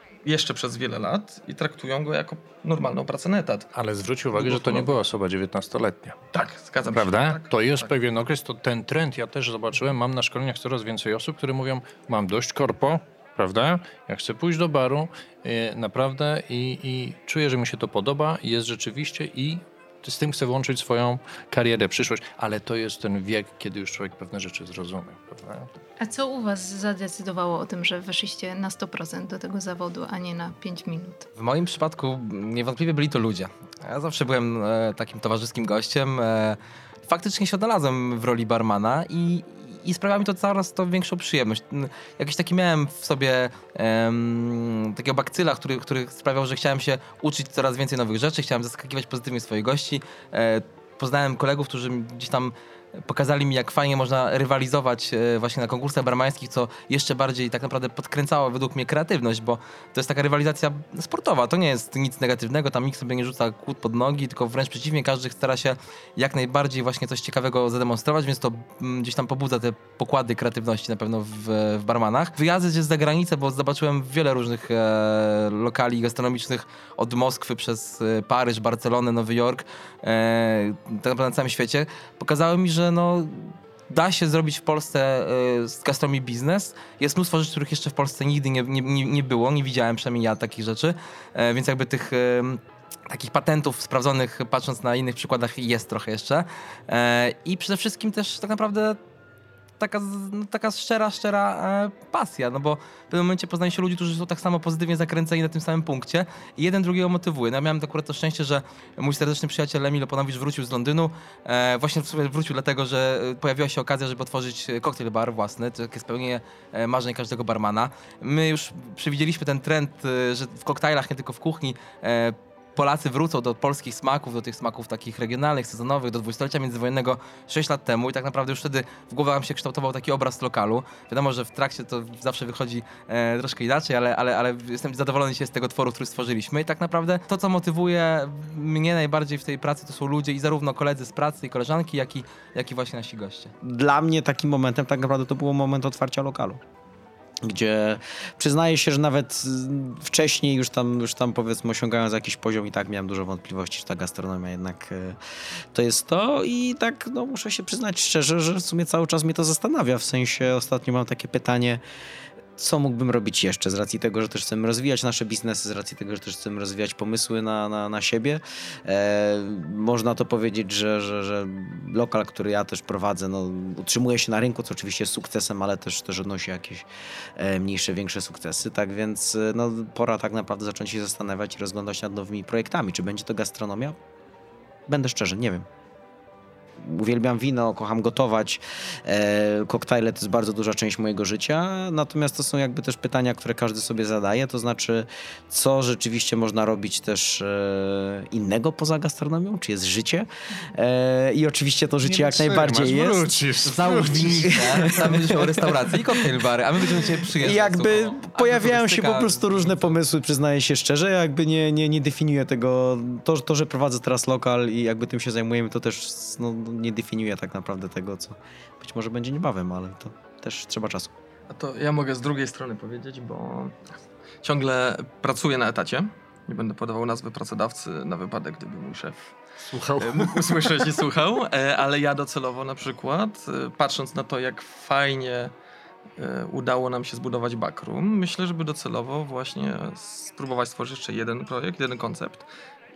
jeszcze przez wiele lat i traktują go jako normalną pracę na etat. Ale zwróć uwagę, że to nie była osoba 19-letnia. Tak, zgadzam Prawda? się. Tak, to jest tak. pewien okres, to ten trend ja też zobaczyłem. Mam na szkoleniach coraz więcej osób, które mówią, mam dość korpo, prawda? Ja chcę pójść do baru, e, naprawdę i, i czuję, że mi się to podoba, jest rzeczywiście i z tym chcę włączyć swoją karierę, przyszłość, ale to jest ten wiek, kiedy już człowiek pewne rzeczy zrozumie, prawda? A co u Was zadecydowało o tym, że weszliście na 100% do tego zawodu, a nie na 5 minut? W moim przypadku niewątpliwie byli to ludzie. Ja zawsze byłem e, takim towarzyskim gościem. E, faktycznie się odnalazłem w roli barmana i, i sprawia mi to coraz to większą przyjemność. Jakiś taki miałem w sobie em, takiego bakcyla, który, który sprawiał, że chciałem się uczyć coraz więcej nowych rzeczy, chciałem zaskakiwać pozytywnie swoich gości. E, poznałem kolegów, którzy gdzieś tam pokazali mi, jak fajnie można rywalizować e, właśnie na konkursach barmańskich, co jeszcze bardziej tak naprawdę podkręcało według mnie kreatywność, bo to jest taka rywalizacja sportowa. To nie jest nic negatywnego, tam nikt sobie nie rzuca kłód pod nogi, tylko wręcz przeciwnie, każdy stara się jak najbardziej właśnie coś ciekawego zademonstrować, więc to mm, gdzieś tam pobudza te pokłady kreatywności na pewno w, w barmanach. Wyjazdy gdzieś za granicę, bo zobaczyłem wiele różnych e, lokali gastronomicznych od Moskwy przez e, Paryż, Barcelonę, Nowy Jork, e, tak naprawdę na całym świecie. Pokazały mi, że no da się zrobić w Polsce e, z gastronomii biznes. Jest mnóstwo rzeczy, których jeszcze w Polsce nigdy nie, nie, nie, było, nie widziałem przynajmniej ja takich rzeczy, e, więc jakby tych em, takich patentów sprawdzonych, patrząc na innych przykładach, jest trochę jeszcze. E, I przede wszystkim też tak naprawdę taka, no, taka szczera, szczera e, pasja, no bo w pewnym momencie poznaje się ludzi, którzy są tak samo pozytywnie zakręceni na tym samym punkcie i jeden drugiego motywuje. No ja miałem akurat to szczęście, że mój serdeczny przyjaciel Emil Oponowicz wrócił z Londynu. E, właśnie w sumie wrócił dlatego, że e, pojawiła się okazja, żeby otworzyć e, koktajl bar własny, takie spełnienie e, marzeń każdego barmana. My już przewidzieliśmy ten trend, że w koktajlach, nie tylko w kuchni, e, Polacy wrócą do polskich smaków, do tych smaków takich regionalnych, sezonowych, do dwudziestolecia międzywojennego 6 lat temu i tak naprawdę już wtedy w głowie nam się kształtował taki obraz lokalu. Wiadomo, że w trakcie to zawsze wychodzi e, troszkę inaczej, ale, ale, ale jestem zadowolony dzisiaj z tego tworu, który stworzyliśmy i tak naprawdę to, co motywuje mnie najbardziej w tej pracy, to są ludzie i zarówno koledzy z pracy i koleżanki, jak i, jak i właśnie nasi goście. Dla mnie takim momentem tak naprawdę to było moment otwarcia lokalu. Gdzie przyznaję się, że nawet wcześniej już tam, już tam powiedzmy osiągając jakiś poziom i tak miałem dużo wątpliwości, czy ta gastronomia jednak y, to jest to. I tak no, muszę się przyznać szczerze, że w sumie cały czas mnie to zastanawia, w sensie ostatnio mam takie pytanie, co mógłbym robić jeszcze z racji tego, że też chcemy rozwijać nasze biznesy, z racji tego, że też chcemy rozwijać pomysły na, na, na siebie. E, można to powiedzieć, że, że, że lokal, który ja też prowadzę, no, utrzymuje się na rynku, co oczywiście jest sukcesem, ale też, też odnosi jakieś e, mniejsze, większe sukcesy. Tak więc e, no, pora tak naprawdę zacząć się zastanawiać i rozglądać nad nowymi projektami. Czy będzie to gastronomia? Będę szczerzy, nie wiem. Uwielbiam wino, kocham gotować. E, koktajle to jest bardzo duża część mojego życia. Natomiast to są jakby też pytania, które każdy sobie zadaje. To znaczy, co rzeczywiście można robić też e, innego poza gastronomią? Czy jest życie? E, I oczywiście to życie jak najbardziej jest. Wrócisz, Załóż wrócisz. winnicę, tam będziesz miał restaurację i koktajl bary, a my będziemy cię przyjeżdżać. I jakby pojawiają się po prostu różne pomysły, przyznaję się szczerze. Ja jakby nie, nie, nie definiuję tego. To, to, że prowadzę teraz lokal i jakby tym się zajmujemy, to też no, nie definiuje tak naprawdę tego, co być może będzie niebawem, ale to też trzeba czasu. A to ja mogę z drugiej strony powiedzieć, bo ciągle pracuję na etacie. Nie będę podawał nazwy pracodawcy na wypadek, gdyby mój szef Słuchał. e, mógł usłyszeć i słuchał, e, ale ja docelowo na przykład, e, patrząc na to, jak fajnie udało nam się zbudować backroom, myślę, żeby docelowo właśnie spróbować stworzyć jeszcze jeden projekt, jeden koncept